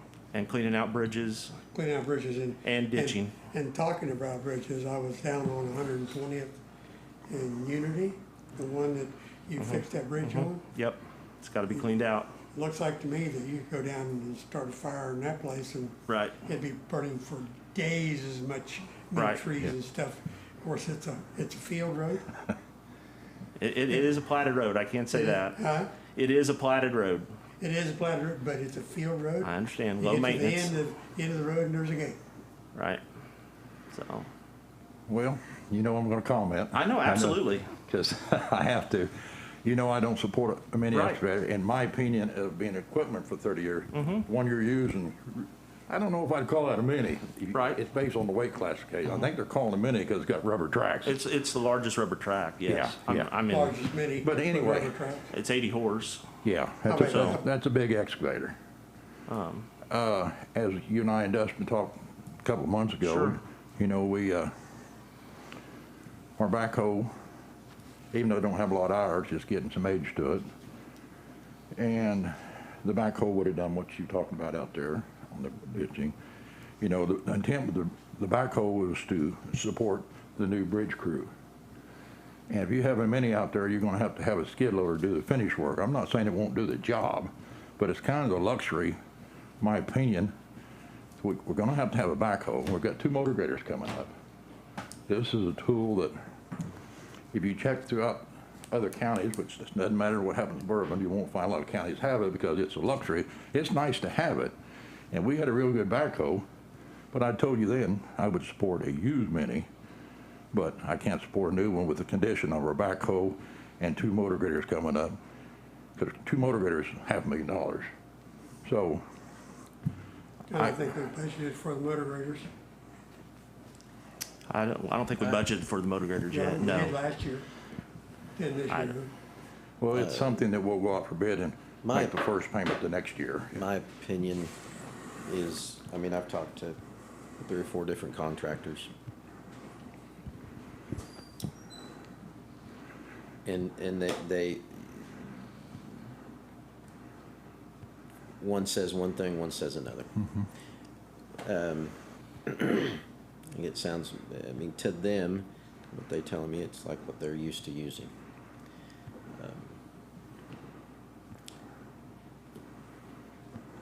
And cleaning out bridges cleaning out bridges and. and ditching. And and talking about bridges, I was down on one hundred and twentieth in Unity, the one that you Uh-huh. fixed that bridge on. Yep, it's got to be cleaned out. Looks like to me that you could go down and start a fire in that place and Right. it'd be burning for days as much, Right, many trees yeah. and stuff. Of course, it's a, it's a field road. It, it it is a platted road, I can't say that. Huh? It is a platted road. It is a platted road, but it's a field road. I understand, low You get to the maintenance, end of, end of the road and there's a gate. right? So, Well, you know I'm going to comment. I know, absolutely. Because I have to. You know I don't support a mini Right. excavator. In my opinion, of being equipment for 30 years, Mm-hmm. one you're using, I don't know if I'd call that a mini. Right. It's based on the weight classification. I think they're calling a mini because it's got rubber tracks. It's, it's the largest rubber track, yes. Yeah, I'm, yeah. I'm in, Largest mini. But anyway. rubber tracks. it's eighty horse. Yeah, How that's a, about that? that's a big excavator. Uh, as you and I and Dustin talked a couple of months ago, Sure. you know, we uh, our backhoe, even though it don't have a lot of hours, just getting some age to it, and the backhoe would have done what you're talking about out there on the ditching. You know, the intent of the, the backhoe was to support the new bridge crew. And if you have a mini out there, you're gonna have to have a skid loader do the finish work. I'm not saying it won't do the job, but it's kind of a luxury, my opinion. We, we're gonna have to have a backhoe. We've got two motor graders coming up. This is a tool that, if you check throughout other counties, which doesn't matter what happens in Bourbon, you won't find a lot of counties have it because it's a luxury. It's nice to have it. And we had a real good backhoe, but I told you then, I would support a used mini but I can't support a new one with the condition of our backhoe and two motor graders coming up. Because two motor graders, half a million dollars. So, And I think we budgeted for the motor graders. I don't, I don't think we budgeted for the motor graders Uh-huh. Yeah, yet, we did no. last year, did this I- year. well, Uh, it's something that we'll go out for bid and my- make the first payment the next year. My opinion is, I mean, I've talked to three or four different contractors. And, and they, they, one says one thing, one says another. Mm-hmm. Um, I think it sounds, I mean, to them, what they telling me, it's like what they're used to using. Um,